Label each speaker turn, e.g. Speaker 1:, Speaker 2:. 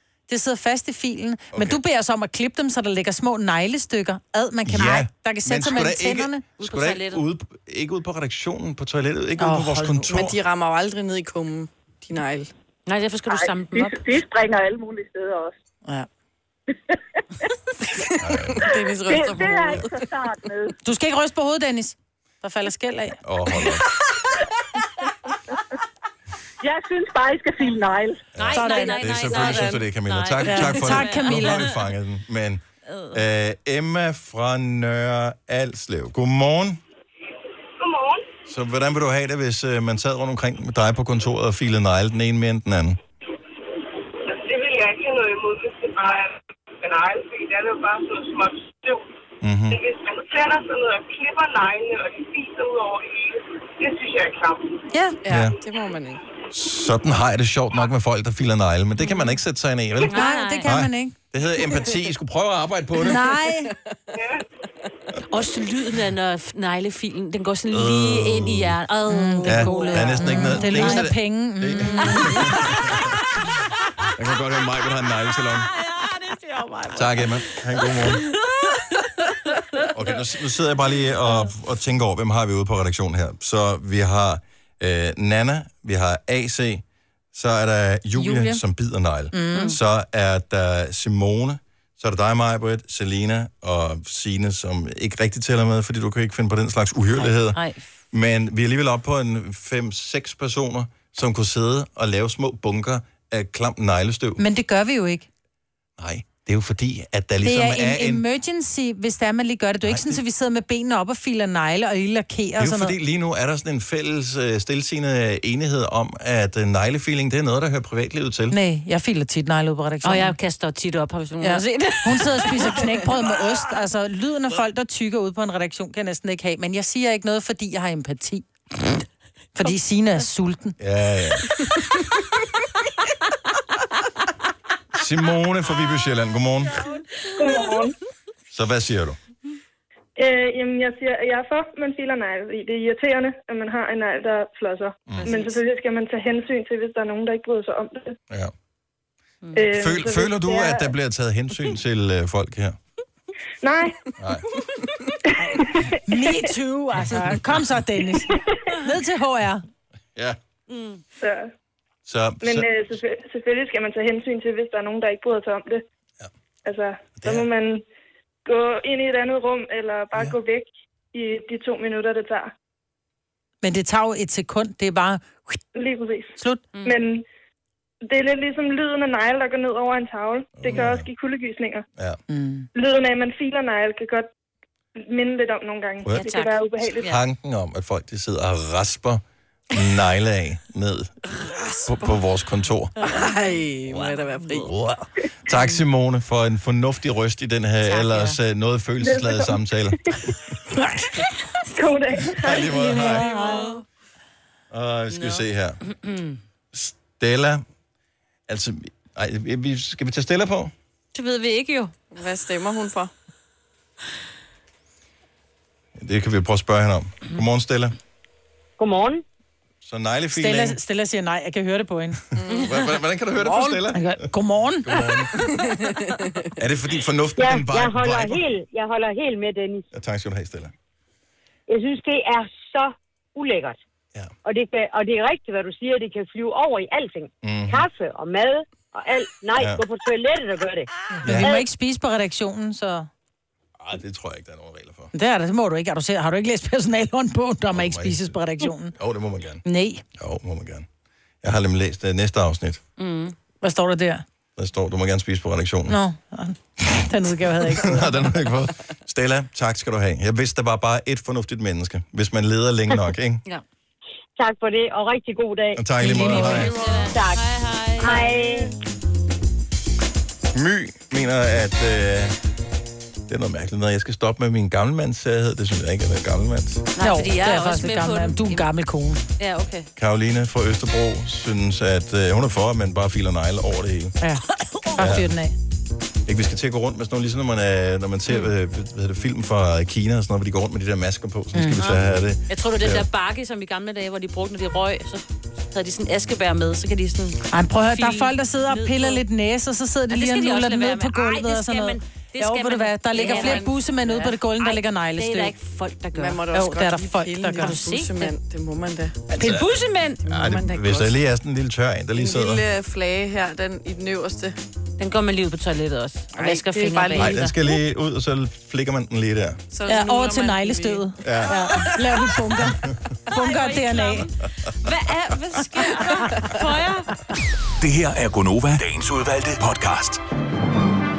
Speaker 1: Det sidder fast i filen. Okay. Men du beder os om at klippe dem, så der ligger små neglestykker ad, man kan,
Speaker 2: Ja,
Speaker 1: der kan
Speaker 2: men
Speaker 1: sætte sig
Speaker 2: skulle
Speaker 1: mellem
Speaker 2: der ikke-
Speaker 1: tænderne.
Speaker 2: Skulle da ikke ude, ikke ude på redaktionen, på toilettet, ikke oh, ude på vores kontor.
Speaker 3: Men de rammer jo aldrig ned i kummen, de negle. Nej, derfor skal
Speaker 4: Nej, de, de springer alle mulige steder også.
Speaker 1: Ja.
Speaker 3: Dennis
Speaker 4: Det,
Speaker 3: ryster på
Speaker 4: det er
Speaker 3: hovedet.
Speaker 4: ikke så start med.
Speaker 1: Du skal ikke ryste på hovedet, Dennis. Der falder skæld af.
Speaker 2: Åh, oh, hold op.
Speaker 4: Jeg synes bare, I skal file negle.
Speaker 2: Nej, Det er selvfølgelig, synes du det, Camilla. Tak,
Speaker 4: Nej.
Speaker 2: tak for
Speaker 4: Tak,
Speaker 2: det.
Speaker 4: Camilla.
Speaker 2: Nu har vi fanget den. Men øh, Emma fra Nørre Alslev. Godmorgen.
Speaker 5: Godmorgen.
Speaker 2: Så hvordan vil du have det, hvis øh, man sad rundt omkring med dig på kontoret og filede negle den ene mere end den anden?
Speaker 5: Altså, Det vil jeg ikke have noget imod, hvis det bare er en egen, fordi det er jo bare sådan noget småt støv.
Speaker 2: Mm-hmm.
Speaker 5: Men hvis man sætter sig ned og klipper neglene, og de fiser ud over det hele, det synes jeg er klamt.
Speaker 1: Ja.
Speaker 2: Ja.
Speaker 5: det må man ikke.
Speaker 2: Sådan har jeg det sjovt nok med folk, der filer negle, men det kan man ikke sætte sig ind i, vel?
Speaker 1: Nej, det kan man ikke.
Speaker 2: Det hedder empati. I skulle prøve at arbejde på det.
Speaker 1: Nej.
Speaker 6: Også lyden af, når neglefilen, den går sådan lige ind i hjernen. Åh, den
Speaker 2: Mm, Ja,
Speaker 6: gode
Speaker 2: der er næsten ikke noget.
Speaker 6: Den
Speaker 2: det
Speaker 6: lyden
Speaker 2: eneste-
Speaker 6: af penge.
Speaker 1: Mm. Det,
Speaker 2: Jeg kan godt høre, at Michael har en neglesalon. Tak, Emma. Ha' en god morgen. Okay, nu, nu sidder jeg bare lige og, og tænker over, hvem har vi ude på redaktionen her. Så vi har øh, Nana, vi har AC, så er der Julie,
Speaker 7: Julie.
Speaker 2: Julie. som bider negl.
Speaker 7: Mm.
Speaker 2: Mm. Så er der Simone, Så er det dig, Maja, Britt, Selina og Sine, som ikke rigtig tæller med, fordi du kan ikke finde på den slags uhyrligheder.
Speaker 6: Nej.
Speaker 2: Men vi er alligevel oppe på en 5-6 personer, som kunne sidde og lave små bunker af klam neglestøv.
Speaker 1: Men det gør vi jo ikke.
Speaker 2: Nej, det er jo fordi, at der
Speaker 1: Det,
Speaker 2: ligesom
Speaker 1: det er,
Speaker 2: er
Speaker 1: en,
Speaker 2: en...
Speaker 1: emergency, hvis det er, man lige gør det. Det er jo ikke sådan, at vi sidder med benene op og filer negle og lige lakerer
Speaker 2: Det er
Speaker 1: og
Speaker 2: jo
Speaker 1: sådan
Speaker 2: fordi,
Speaker 1: noget.
Speaker 2: lige nu er der sådan en fælles øh, stilsigende enighed om, at øh, neglefiling, det er noget, der hører privatlivet til.
Speaker 1: Nej, jeg filer tit negle ud på redaktionen.
Speaker 6: Og jeg kaster tit op, hvis nogen
Speaker 1: Ja.
Speaker 6: har set det.
Speaker 1: Hun sidder og spiser knækbrød med ost. Altså, lyden af folk, der tykker ude på en redaktion, kan jeg næsten ikke have. Men jeg siger ikke noget, fordi jeg har empati. Fordi Sina er sulten.
Speaker 2: Ja, ja. Simone fra Viby Sjælland, godmorgen.
Speaker 8: Godmorgen.
Speaker 2: Så hvad siger du?
Speaker 8: Øh, jamen, jeg siger, at jeg er for, at man filer negl, fordi det er irriterende, at man har en negl, der flosser. Mm. Men selvfølgelig skal man tage hensyn til, hvis der er nogen, der ikke bryder sig om det.
Speaker 2: Ja.
Speaker 8: Mm.
Speaker 2: Føl, føler du, at der bliver taget hensyn til øh, folk her?
Speaker 8: Nej.
Speaker 2: Nej.
Speaker 1: Me too, altså. Kom så, Dennis. Ned til HR.
Speaker 2: Ja.
Speaker 8: Mm. Så.
Speaker 2: Så,
Speaker 8: Men
Speaker 2: så
Speaker 8: øh, selvfø- selvfølgelig skal man tage hensyn til, hvis der er nogen, der ikke bryder sig om det. Ja. Altså, så må man gå ind i et andet rum, eller bare ja. gå væk i de to minutter, det tager.
Speaker 1: Men det tager jo et sekund. Det er bare...
Speaker 8: Lige præcis.
Speaker 1: Slut.
Speaker 8: Mm. Men det er lidt ligesom lyden af negle, der går ned over en tavle. Det kan også give kuldegysninger.
Speaker 2: Ja.
Speaker 1: Mm.
Speaker 8: Lyden af, at man filer negle, kan godt minde lidt om nogle gange. det kan være ubehageligt.
Speaker 2: tanken om, at folk de sidder og rasper negle af ned på, på vores kontor.
Speaker 3: Ej, må jeg da være fri.
Speaker 2: Tak, Simone, for en fornuftig røst i den her tak, ellers ja. noget følelsesladede
Speaker 8: Velbekomme.
Speaker 2: samtale.
Speaker 8: God dag.
Speaker 2: Hej, lige måde. Hej. Og vi skal no. se her. Stella. Altså, ej, vi- vi, skal vi tage Stella på?
Speaker 3: Det ved vi ikke jo. Hvad stemmer hun for?
Speaker 2: Det kan vi prøve at spørge hende om. Godmorgen, Stella.
Speaker 9: Godmorgen.
Speaker 2: Så neglefil
Speaker 1: Stella, Stella siger nej. Jeg kan høre det på hende.
Speaker 2: Hvordan hvordan kan du høre det på Stella?
Speaker 1: Godmorgen.
Speaker 2: Er det fordi fornuften
Speaker 9: Ja,
Speaker 2: den vej?
Speaker 9: jeg holder, helt, jeg holder helt med Dennis.
Speaker 2: Ja, tak skal du have, Stella.
Speaker 9: Jeg synes, det er så ulækkert. Ja. Og, det kan, og det er rigtigt, hvad du siger, det kan flyve over i alting.
Speaker 2: Mhm.
Speaker 9: Kaffe og mad og alt. Nej,
Speaker 1: Ja.
Speaker 9: ja. gå på toilettet og gør det.
Speaker 1: Men vi må ikke spise på redaktionen, så...
Speaker 2: Ej, Ah, det tror jeg ikke, der er nogen regler for.
Speaker 1: Det er det, det må du ikke. Er du ser, har du ikke læst personalhåndbogen, der må ikke spises på redaktionen?
Speaker 2: Jo, det må man gerne.
Speaker 1: Nej.
Speaker 2: Jo, må man gerne. Jeg har nemlig læst uh, næste afsnit.
Speaker 1: Mm. Hvad står der der?
Speaker 2: Der står, du må gerne spise på redaktionen.
Speaker 1: Nå, den udgave havde jeg ikke.
Speaker 2: Nej, den har jeg ikke fået. Stella, tak skal du have. Jeg vidste, der var bare et fornuftigt menneske, hvis man leder længe nok, ikke?
Speaker 9: Ja. Tak for det, og rigtig god dag.
Speaker 2: Og tak i lige måde. Hej.
Speaker 9: Tak. Hej, hej. hej.
Speaker 2: My mener, at øh, det er noget mærkeligt noget. Jeg skal stoppe med min gammelmandssærhed. Det synes jeg ikke er noget gammelmands.
Speaker 1: Nej,
Speaker 6: fordi jeg
Speaker 1: det
Speaker 6: er
Speaker 1: jeg
Speaker 6: også
Speaker 1: faktisk
Speaker 6: med
Speaker 1: lidt
Speaker 6: på
Speaker 1: gammel.
Speaker 6: den.
Speaker 1: Du er en gammel kone.
Speaker 6: Ja, okay.
Speaker 2: Karoline fra Østerbro synes, at øh, hun er for, at man bare filer negle over det hele.
Speaker 1: Ja. Bare fyr den af.
Speaker 2: Ikke, vi skal til at gå rundt med sådan nogle, ligesom når man, er, når man
Speaker 6: Mm.
Speaker 2: ser hvad, hvad hedder det, film fra Kina og sådan noget, hvor de går rundt med de der masker på, så nu skal vi tage af det.
Speaker 6: Mm. Jeg tror, det er den
Speaker 2: Ja.
Speaker 6: der bakke, som i gamle dage, hvor de brugte, når de røg, så havde de sådan en askebær med, så kan de sådan...
Speaker 1: Ej, men prøv at høre, der er
Speaker 6: file
Speaker 1: folk, der sidder og
Speaker 6: ned
Speaker 1: piller
Speaker 6: på.
Speaker 1: lidt næse, og så sidder de
Speaker 6: Ja, det
Speaker 1: lige og
Speaker 6: skal de
Speaker 1: nuller
Speaker 6: også
Speaker 1: den
Speaker 6: lade
Speaker 1: ned
Speaker 6: være
Speaker 1: på
Speaker 6: med.
Speaker 1: gulvet
Speaker 6: Ej, det
Speaker 1: og
Speaker 6: skal
Speaker 1: sådan noget.
Speaker 6: man- det
Speaker 1: Jo,
Speaker 6: skal
Speaker 1: ved du
Speaker 6: man-
Speaker 1: hvad, der
Speaker 6: det
Speaker 1: ligger
Speaker 6: er
Speaker 1: flere
Speaker 6: der en-
Speaker 1: bussemænd ude på det gulv, der
Speaker 6: Ej,
Speaker 1: ligger neglestøv.
Speaker 6: Det er der ikke folk, der gør.
Speaker 3: Man må da
Speaker 1: Jo,
Speaker 3: også
Speaker 1: det
Speaker 3: godt
Speaker 1: er der
Speaker 3: lige
Speaker 1: folk,
Speaker 3: pille
Speaker 1: der
Speaker 3: en
Speaker 1: gør.
Speaker 3: lille
Speaker 1: Har du set
Speaker 3: bussemand. Det må man da.
Speaker 2: Altså,
Speaker 6: Det er en bussemand.
Speaker 2: Ej, det, hvis der lige er sådan en lille tør en, der lige
Speaker 3: En
Speaker 2: sidder.
Speaker 3: lille flage her, den i den øverste.
Speaker 6: Den går man lige ud på toilettet også.
Speaker 3: Og
Speaker 6: vasker fingre bag.
Speaker 2: Nej, den skal lige ud, og så flikker man den lige der.
Speaker 3: Så
Speaker 1: Ja,
Speaker 6: smuler
Speaker 1: over
Speaker 6: man
Speaker 1: til
Speaker 6: den
Speaker 1: neglestøvet.
Speaker 2: lige. Ja.
Speaker 1: Lav vi bunker. Bunker og DNA.
Speaker 6: Hvad er... Hvad sker der for jer?
Speaker 10: Det her er Gonova, dagens udvalgte podcast.